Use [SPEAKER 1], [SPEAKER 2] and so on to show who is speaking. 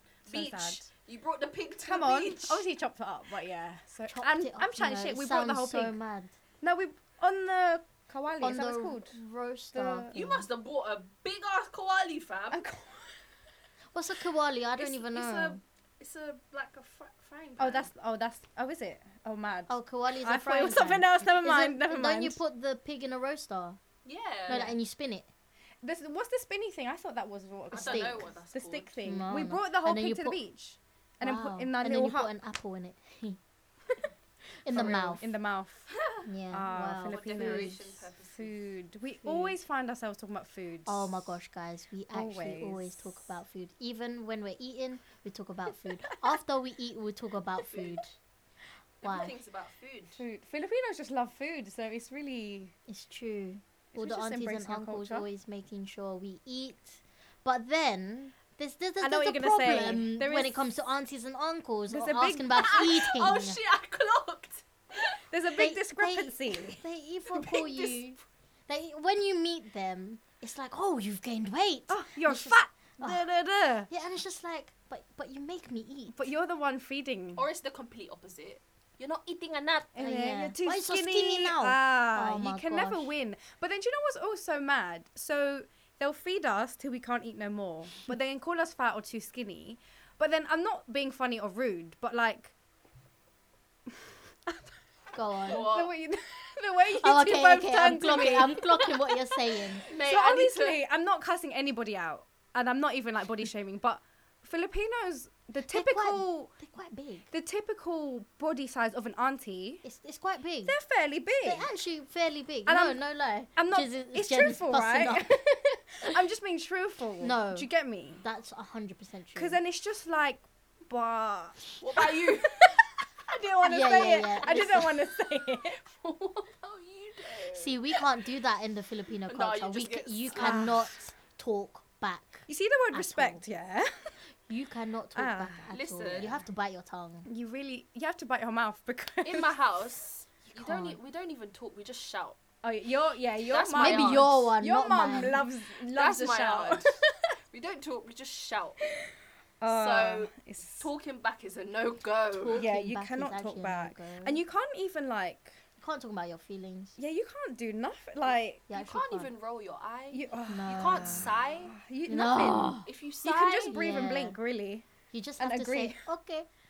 [SPEAKER 1] So
[SPEAKER 2] beach.
[SPEAKER 1] sad.
[SPEAKER 2] You brought the pig to
[SPEAKER 1] Come
[SPEAKER 2] the
[SPEAKER 1] on,
[SPEAKER 2] beach.
[SPEAKER 1] obviously chopped it up, but yeah. So
[SPEAKER 3] Chopped
[SPEAKER 1] I'm,
[SPEAKER 3] it up,
[SPEAKER 1] I'm
[SPEAKER 3] you
[SPEAKER 1] chatting
[SPEAKER 3] know,
[SPEAKER 1] shit.
[SPEAKER 3] it
[SPEAKER 1] We brought the whole
[SPEAKER 3] sounds so
[SPEAKER 1] pig.
[SPEAKER 3] mad.
[SPEAKER 1] No, we on the kawali.
[SPEAKER 3] On
[SPEAKER 1] is
[SPEAKER 3] the
[SPEAKER 1] that what it's called?
[SPEAKER 3] roaster.
[SPEAKER 1] The-
[SPEAKER 2] You must have bought a big ass koali, fam.
[SPEAKER 1] A ka-
[SPEAKER 3] What's a kawali? I don't
[SPEAKER 2] It's-
[SPEAKER 3] even
[SPEAKER 2] it's a-
[SPEAKER 3] know.
[SPEAKER 2] It's a like a fr- frying pan.
[SPEAKER 1] Oh, that's oh that's oh is it? Oh mad.
[SPEAKER 3] Oh, kawali is
[SPEAKER 1] I
[SPEAKER 3] a
[SPEAKER 1] thought
[SPEAKER 3] frying
[SPEAKER 1] it was something
[SPEAKER 3] pan.
[SPEAKER 1] else. Never
[SPEAKER 3] Is it-
[SPEAKER 1] mind. never mind.
[SPEAKER 3] Don't you put the pig in a roaster?
[SPEAKER 2] yeah.
[SPEAKER 3] No, and you spin it.
[SPEAKER 1] this, what's the spinny thing? I thought that was
[SPEAKER 2] I
[SPEAKER 1] what it was
[SPEAKER 2] don't know
[SPEAKER 3] stick.
[SPEAKER 2] what that's
[SPEAKER 1] the
[SPEAKER 2] called.
[SPEAKER 1] stick thing.
[SPEAKER 3] No,
[SPEAKER 1] we
[SPEAKER 3] no.
[SPEAKER 1] brought the whole
[SPEAKER 3] And then you
[SPEAKER 1] pig to the
[SPEAKER 3] put-
[SPEAKER 1] beach, and then
[SPEAKER 3] Wow.
[SPEAKER 1] put in that
[SPEAKER 3] and then
[SPEAKER 1] little
[SPEAKER 3] you
[SPEAKER 1] hut
[SPEAKER 3] put an apple in it. in the
[SPEAKER 1] For real,
[SPEAKER 3] mouth.
[SPEAKER 1] In the mouth.
[SPEAKER 3] yeah.
[SPEAKER 1] Ah,
[SPEAKER 3] wow.
[SPEAKER 2] Filip-
[SPEAKER 1] Filipinos.
[SPEAKER 2] decoration purposes.
[SPEAKER 1] Food. We always find ourselves talking about food.
[SPEAKER 3] Oh my gosh, guys, we actually always.
[SPEAKER 1] Always.
[SPEAKER 3] talk about food. Even when we're eating, we talk about food. After we eat, we talk about food. Why?
[SPEAKER 2] Everything's about food.
[SPEAKER 1] Food. Filipinos just love food, so it's really
[SPEAKER 3] It's true.
[SPEAKER 1] It's
[SPEAKER 3] All
[SPEAKER 1] just
[SPEAKER 3] the aunties and
[SPEAKER 1] embracing our
[SPEAKER 3] uncles
[SPEAKER 1] culture.
[SPEAKER 3] always making sure we eat. But then there's there's,
[SPEAKER 1] I
[SPEAKER 3] there's,
[SPEAKER 1] know
[SPEAKER 3] a
[SPEAKER 1] what you're gonna say.
[SPEAKER 3] problem
[SPEAKER 1] There
[SPEAKER 3] when
[SPEAKER 1] is-
[SPEAKER 3] it comes to aunties and uncles
[SPEAKER 1] There's
[SPEAKER 3] or
[SPEAKER 1] a big-
[SPEAKER 3] asking about eating.
[SPEAKER 2] Oh shit! I clocked.
[SPEAKER 1] There's a big
[SPEAKER 3] They-
[SPEAKER 1] discrepancy.
[SPEAKER 3] They even call
[SPEAKER 2] dis-
[SPEAKER 3] you. They when you meet them, it's like, oh, you've gained weight.
[SPEAKER 1] oh, you're
[SPEAKER 3] It's just-
[SPEAKER 1] fat.
[SPEAKER 3] Oh.
[SPEAKER 1] Da, da, da.
[SPEAKER 3] Yeah, and it's just like, but but you make me eat.
[SPEAKER 1] But you're the one feeding.
[SPEAKER 2] Or it's the complete opposite. You're not eating a nut.
[SPEAKER 1] And
[SPEAKER 3] Oh,
[SPEAKER 1] then
[SPEAKER 3] yeah.
[SPEAKER 1] you're too
[SPEAKER 3] Why you so
[SPEAKER 1] skinny.
[SPEAKER 3] skinny now?
[SPEAKER 1] Ah,
[SPEAKER 3] Oh,
[SPEAKER 1] you
[SPEAKER 3] my
[SPEAKER 1] can never
[SPEAKER 3] gosh.
[SPEAKER 1] win. But then do you know what's also mad? So they'll feed us till we can't eat no more. But they can call us fat or too skinny. But then I'm not being funny or rude, but like
[SPEAKER 3] Go on.
[SPEAKER 2] Or-
[SPEAKER 1] the way you, the way you
[SPEAKER 3] Oh,
[SPEAKER 1] two
[SPEAKER 3] okay,
[SPEAKER 1] both
[SPEAKER 3] okay.
[SPEAKER 1] turned
[SPEAKER 3] I'm
[SPEAKER 1] to me.
[SPEAKER 3] clocking. I'm clocking what you're saying.
[SPEAKER 2] Mate,
[SPEAKER 1] so
[SPEAKER 2] I need to-
[SPEAKER 1] obviously, I'm not cussing anybody out, and I'm not even like body shaming. But Filipinos, the
[SPEAKER 3] They're quite-
[SPEAKER 1] typical,
[SPEAKER 3] They're quite big.
[SPEAKER 1] the typical body size of an auntie,
[SPEAKER 3] It's it's quite big.
[SPEAKER 1] they're fairly big.
[SPEAKER 3] They're actually fairly big.
[SPEAKER 1] And
[SPEAKER 3] no,
[SPEAKER 1] I'm-
[SPEAKER 3] no lie.
[SPEAKER 1] I'm not.
[SPEAKER 3] Jizz is-
[SPEAKER 1] it's
[SPEAKER 3] Jen is
[SPEAKER 1] truthful,
[SPEAKER 3] busting
[SPEAKER 1] right?
[SPEAKER 3] up.
[SPEAKER 1] I'm just being truthful.
[SPEAKER 3] No.
[SPEAKER 1] do you get me?
[SPEAKER 3] That's hundred percent true.
[SPEAKER 1] Because then it's just like, but I
[SPEAKER 2] What about you?
[SPEAKER 1] didn't want to
[SPEAKER 3] Yeah,
[SPEAKER 1] say
[SPEAKER 3] yeah,
[SPEAKER 1] it.
[SPEAKER 3] yeah.
[SPEAKER 1] I didn't want to say it.
[SPEAKER 2] what about Oh, you doing?
[SPEAKER 3] see, we can't do that in the Filipino
[SPEAKER 2] No, you
[SPEAKER 3] culture. we
[SPEAKER 2] just
[SPEAKER 3] ca-
[SPEAKER 2] get
[SPEAKER 3] you
[SPEAKER 2] slapped.
[SPEAKER 3] cannot talk back.
[SPEAKER 1] You see the
[SPEAKER 3] At
[SPEAKER 1] word respect, yeah?
[SPEAKER 3] You cannot talk
[SPEAKER 1] Ah,
[SPEAKER 3] back at all.
[SPEAKER 2] listen.
[SPEAKER 3] You have to bite your tongue.
[SPEAKER 1] You really, you have to bite your mouth because
[SPEAKER 2] in my house, you don't.
[SPEAKER 3] can't.
[SPEAKER 2] e- We don't even talk. We just shout.
[SPEAKER 1] oh, your yeah, your
[SPEAKER 2] That's
[SPEAKER 1] mum-
[SPEAKER 2] my
[SPEAKER 3] Maybe
[SPEAKER 2] aunt.
[SPEAKER 3] your one,
[SPEAKER 1] your
[SPEAKER 3] not
[SPEAKER 1] mum
[SPEAKER 3] mine.
[SPEAKER 1] loves loves
[SPEAKER 2] That's
[SPEAKER 1] a
[SPEAKER 2] my
[SPEAKER 1] shout.
[SPEAKER 2] aunt. we don't talk. We just shout.
[SPEAKER 1] Ah,
[SPEAKER 2] So,
[SPEAKER 1] it's
[SPEAKER 2] Talking back is a no go.
[SPEAKER 1] yeah,
[SPEAKER 3] Talking
[SPEAKER 1] you
[SPEAKER 3] back is
[SPEAKER 1] cannot
[SPEAKER 3] actually
[SPEAKER 1] talk
[SPEAKER 3] a
[SPEAKER 1] back,
[SPEAKER 3] no-go.
[SPEAKER 1] and you can't even like
[SPEAKER 3] You can't talk about your feelings.
[SPEAKER 1] yeah, you can't do nothing like
[SPEAKER 3] Yeah,
[SPEAKER 2] you can't even roll your eye. You,
[SPEAKER 1] you oh,
[SPEAKER 2] can't sigh.
[SPEAKER 1] you
[SPEAKER 3] No.
[SPEAKER 1] nothing.
[SPEAKER 2] If you sigh,
[SPEAKER 1] You can just breathe and
[SPEAKER 3] Yeah.
[SPEAKER 1] blink, really.
[SPEAKER 3] You just
[SPEAKER 1] and
[SPEAKER 3] have to say,
[SPEAKER 1] agree.
[SPEAKER 3] okay.